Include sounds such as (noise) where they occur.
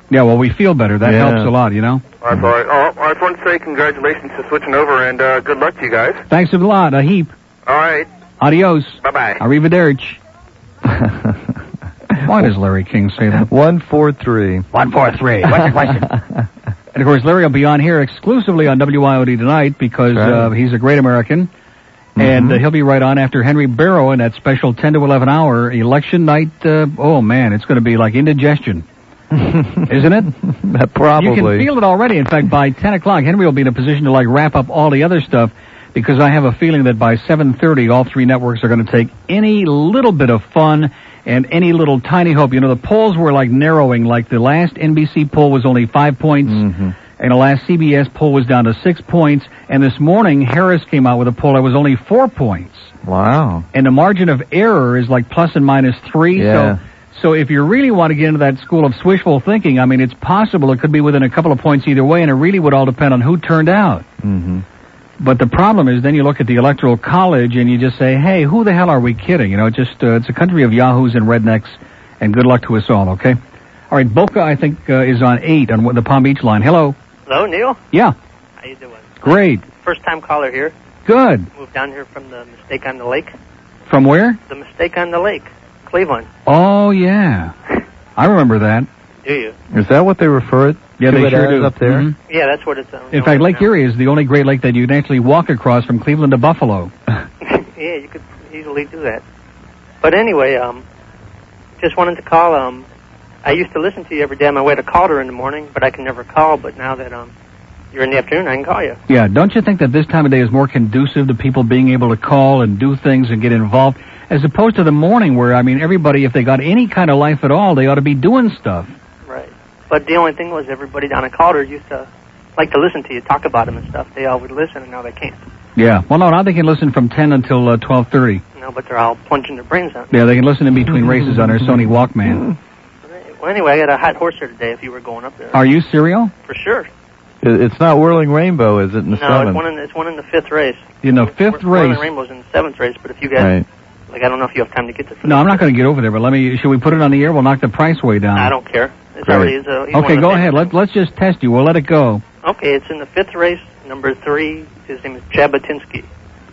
Yeah, well, we feel better. That Yeah. helps a lot, you know? All right, boy. Oh, I just want to say congratulations to switching over, and uh, good luck to you guys. Thanks a lot, a heap. All right. Adios. Bye-bye. (laughs) Arrivederci. Why does Larry King say (laughs) that? One four three. One four three. What's (laughs) your question? and of course, Larry will be on here exclusively on WIOD tonight because That's right. Mm-hmm. uh, he's a great American, and uh, he'll be right on after Henry Barrow in that special ten to eleven hour election night. Uh, oh man, it's going to be like indigestion, isn't (laughs) it? Probably. You can feel it already. In fact, by 10 o'clock, Henry will be in a position to like wrap up all the other stuff because I have a feeling that by 7.30, all three networks are going to take any little bit of fun and any little tiny hope. You know, the polls were like narrowing, like the last NBC poll was only five points. Mm. Mm-hmm. And the last CBS poll was down to six points. And this morning, Harris came out with a poll that was only four points. Wow. And the margin of error is like plus and minus three. Yeah. So so if you really want to get into that school of swishful thinking, I mean, it's possible it could be within a couple of points either way, and it really would all depend on who turned out. Mm-hmm. But the problem is, then you look at the electoral college and you just say, "Hey, who the hell are we kidding?" You know, it just uh, it's a country of yahoos and rednecks, and good luck to us all. Okay. All right, Boca, I think uh, is on eight on the Palm Beach line. Hello. Hello, Neil. Yeah. How you doing? Great. First time caller here. Good. Moved down here from the mistake on the lake. From where? The mistake on the lake, Cleveland. Oh yeah, I remember that. Do you? Is that what they refer it? Yeah, to they it sure as do. up there. Mhm. Yeah, that's what it's. Um, In fact, Lake Erie is the only Great Lake that you can actually walk across from Cleveland to Buffalo. (laughs) (laughs) yeah, you could easily do that. But anyway, um, just wanted to call. Um, I used to listen to you every day on my way to Calder in the morning, but I can never call. But now that um, you're in the afternoon, I can call you. Yeah, don't you think that this time of day is more conducive to people being able to call and do things and get involved, as opposed to the morning where, I mean, everybody, if they got any kind of life at all, they ought to be doing stuff. Right. But the only thing was, everybody down at Calder used to like to listen to you talk about them and stuff. They all would listen, and now they can't. Yeah. Well, no, now they can listen from 10 until uh, 12.30. You know, but they're all plunging their brains out. Yeah, they can listen in between races on their Sony Walkman. Well, anyway, I got a hot horse here today. If you were going up there, Are you serial? for sure. It- It's not Whirling Rainbow, is it? In the no, seventh. it's one in it's one in the fifth race. In the fifth We're- we're in race. the rainbows in the seventh race. But if you guys, Right. like, I don't know if you have time to get to. No, I'm not going to get over there, but let me, should we put it on the air? We'll knock the price way down. I don't care. It's Great. already it's a, he's one okay, of go the- ahead. Let, let's just test you. We'll let it go. Okay, it's in the fifth race. Number three, his name is Jabotinsky,